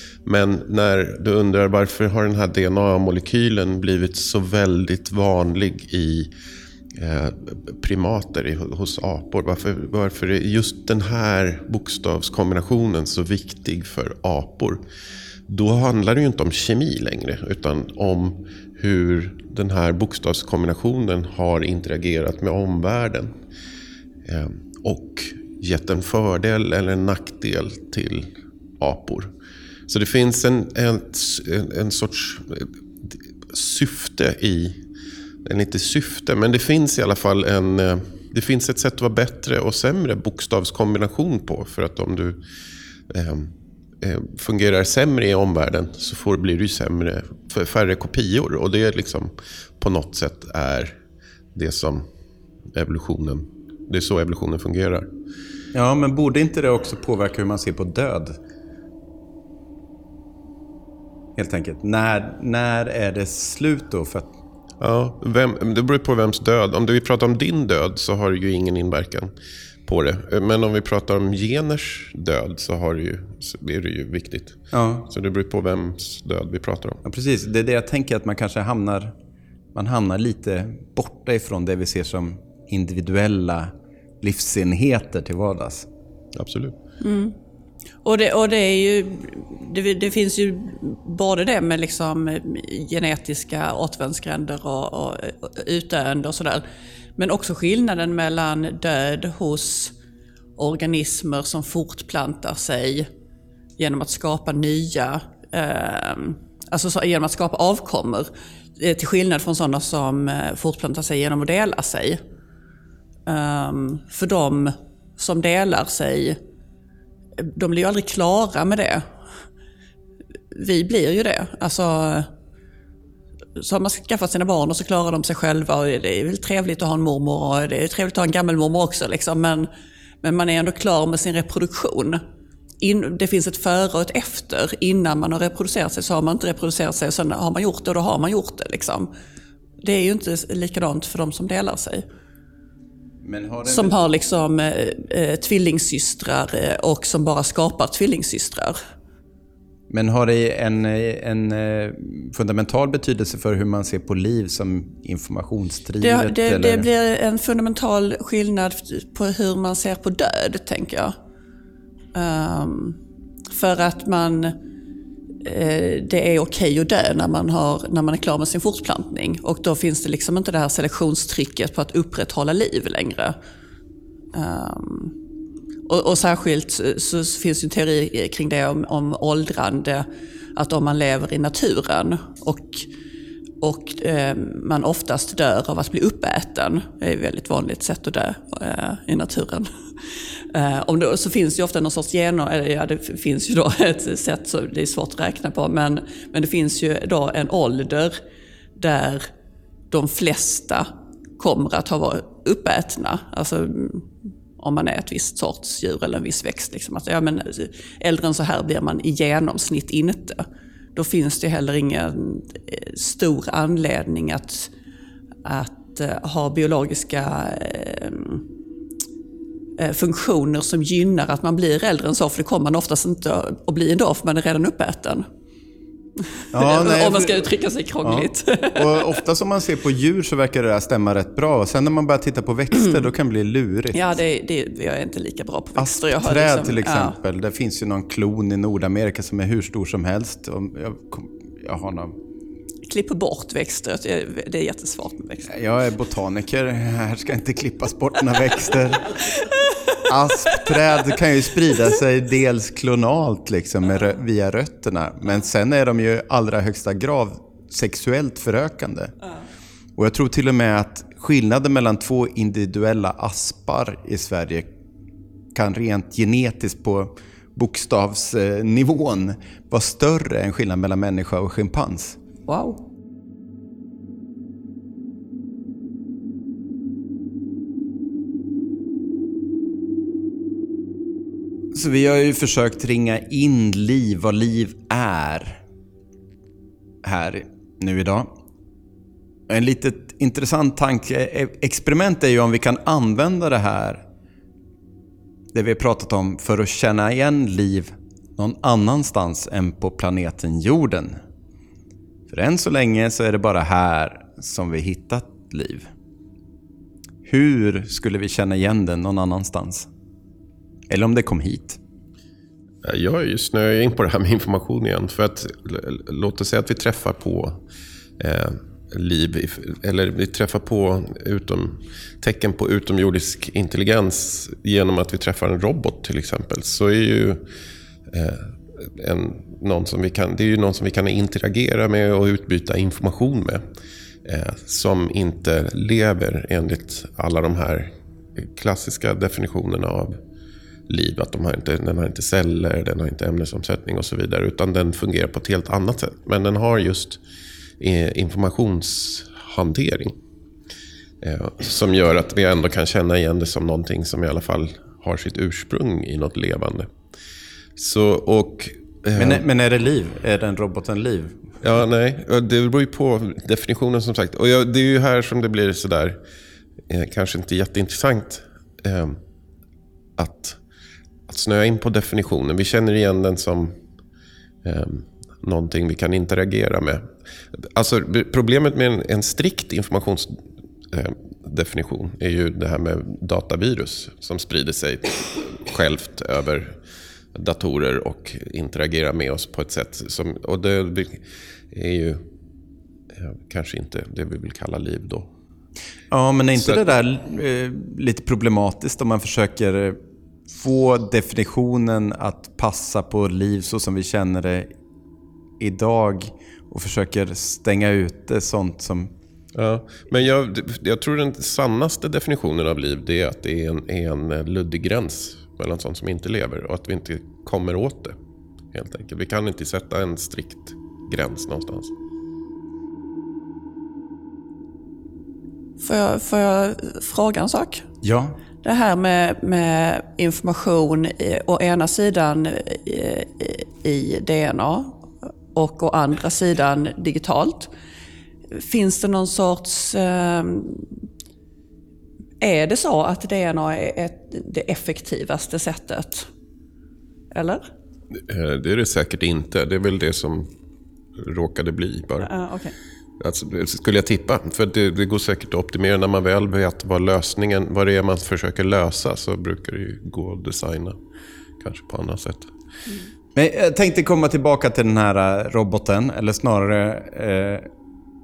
Men när du undrar varför har den här DNA-molekylen blivit så väldigt vanlig i eh, primater, hos apor. Varför, varför är just den här bokstavskombinationen så viktig för apor? Då handlar det ju inte om kemi längre utan om hur den här bokstavskombinationen har interagerat med omvärlden. Eh, och gett en fördel eller en nackdel till apor. Så det finns en, en, en sorts eh, syfte i, eller inte syfte, men det finns i alla fall en, eh, det finns ett sätt att vara bättre och sämre bokstavskombination på. För att om du eh, fungerar sämre i omvärlden så får, blir du sämre, för färre kopior. Och det är liksom på något sätt är det som evolutionen, det är så evolutionen fungerar. Ja, men borde inte det också påverka hur man ser på död? Helt enkelt. När, när är det slut då? För att, Ja, vem, det beror på vems död. Om vi pratar om din död så har det ju ingen inverkan på det. Men om vi pratar om geners död så, har det ju, så är det ju viktigt. Ja. Så det beror på vems död vi pratar om. Ja, precis. Det är det jag tänker att man kanske hamnar, man hamnar lite borta ifrån det vi ser som individuella livsenheter till vardags. Absolut. Och det, och det är ju, det, det finns ju både det med liksom genetiska återvändsgränder och, och, och utdöende och sådär. Men också skillnaden mellan död hos organismer som fortplantar sig genom att skapa nya, eh, alltså genom att skapa avkommor. eh, Till skillnad från sådana som eh, fortplantar sig genom att dela sig. Um, för de som delar sig de blir ju aldrig klara med det. Vi blir ju det. Alltså, så har man skaffat sina barn och så klarar de sig själva. Och det är väl trevligt att ha en mormor och det är trevligt att ha en gammelmormor också. Liksom. Men, men man är ändå klar med sin reproduktion. In, det finns ett före och ett efter. Innan man har reproducerat sig så har man inte reproducerat sig. Och sen har man gjort det och då har man gjort det. Liksom. Det är ju inte likadant för de som delar sig. Har Som har liksom eh, eh, tvillingsystrar eh, och som bara skapar tvillingsystrar. Men har det en, en eh, fundamental betydelse för hur man ser på liv som informationsdrivet? Det, det, eller? det blir en fundamental skillnad på hur man ser på död, tänker jag. Ehm, för att man... eh, det är okej att dö när man, har, när man är klar med sin fortplantning. Och då finns det liksom inte det här selektionstrycket på att upprätthålla liv längre. Ehm, och, och särskilt så, så finns det en teori kring det om, om åldrande. Att om man lever i naturen och, och eh, man oftast dör av att bli uppäten. Det är ett väldigt vanligt sätt att dö eh, i naturen. Eh, om det, så finns det ju ofta någon sorts gener, eller ja det finns ju då ett sätt, så det är svårt att räkna på, men, men det finns ju då en ålder där de flesta kommer att ha varit uppätna. Alltså, om man är ett visst sorts djur eller en viss växt. Liksom. Att, ja, men, eh, äldre än så här blir man i genomsnitt inte. Då finns det heller ingen eh, stor anledning att, att eh, ha biologiska eh, eh, funktioner som gynnar att man blir äldre än så. För det kommer man oftast inte att bli ändå, för man är redan uppäten. Ja, nej, om man ska uttrycka sig krångligt. Och ofta som man ser på djur så verkar det där stämma rätt bra. Sen när man börjar titta på växter då kan det bli lurigt. Ja, det, det, jag är inte lika bra på växter. Jag har liksom- till ja. exempel. Det finns ju någon klon i Nordamerika som är hur stor som helst. Jag, jag, har någon, klipper bort växter. Det- Det är jättesvårt med växter. jag är botaniker. Här ska inte klippas bort några växter. Aspträd kan ju sprida sig dels klonalt liksom, med via rötterna. Men sen är de ju i allra högsta grad sexuellt förökande. Och jag tror till och med att skillnaden mellan två individuella aspar i Sverige kan rent genetiskt på bokstavsnivån vara större än skillnaden mellan människa och schimpans. Wow. Så vi har ju försökt ringa in liv, vad liv är, här nu idag. En litet intressant tanke, experiment är ju om vi kan använda det här, det vi har pratat om, för att känna igen liv någon annanstans än på planeten jorden. För än så länge så är det bara här som vi hittat liv. Hur skulle vi känna igen den någon annanstans? Eller om det kom hit. Eh, jag är ju snöar in på det här med information igen. För att, låt oss säga att vi träffar på eh, liv, eller vi träffar på utom, tecken på utomjordisk intelligens genom att vi träffar en robot till exempel. Så är ju eh, en, någon som vi kan, det är ju någon som vi kan interagera med och utbyta information med. Eh, som inte lever enligt alla de här klassiska definitionerna av liv. Att de har inte, den har inte celler, den har inte ämnesomsättning och så vidare. Utan den fungerar på ett helt annat sätt. Men den har just eh, informationshantering. Eh, som gör att vi ändå kan känna igen det som någonting som i alla fall har sitt ursprung i något levande. Så, och, eh, Men, men är det liv? Är den roboten liv? Ja, nej. Det beror ju på definitionen som sagt. Och det är ju här som det blir sådär, eh, kanske inte jätteintressant eh, att snöa in på definitionen. Vi känner igen den som eh, någonting vi kan interagera med. Alltså, problemet med en, en strikt informationsdefinition eh, är ju det här med datavirus som sprider sig självt över datorer och interagerar med oss på ett sätt som... Och det är ju kanske inte det vi vill kalla liv då. Ja, men är inte Så... det där eh, lite problematiskt om man försöker få definitionen att passa på liv så som vi känner det idag och försöker stänga ute sånt som... Ja, men jag, jag tror den sannaste definitionen av liv det är att det är en, är en luddig gräns mellan sånt som inte lever och att vi inte kommer åt det. Helt enkelt. Vi kan inte sätta en strikt gräns någonstans. Får jag, får jag fråga en sak? Ja. Det här med, med information å ena sidan i, i DNA och å andra sidan digitalt. Finns det någon sorts... Eh, är det så att DNA är ett, det effektivaste sättet? Eller? Eh, det är det säkert inte. Det är väl det som råkade bli bara. Uh, okay. Alltså, skulle jag tippa. För det, det, går säkert att optimera. När man väl vet vad lösningen, vad det är man försöker lösa så brukar det ju gå att designa. Kanske på annat sätt. Mm. Men jag tänkte komma tillbaka till den här eh, roboten. Eller snarare, eh,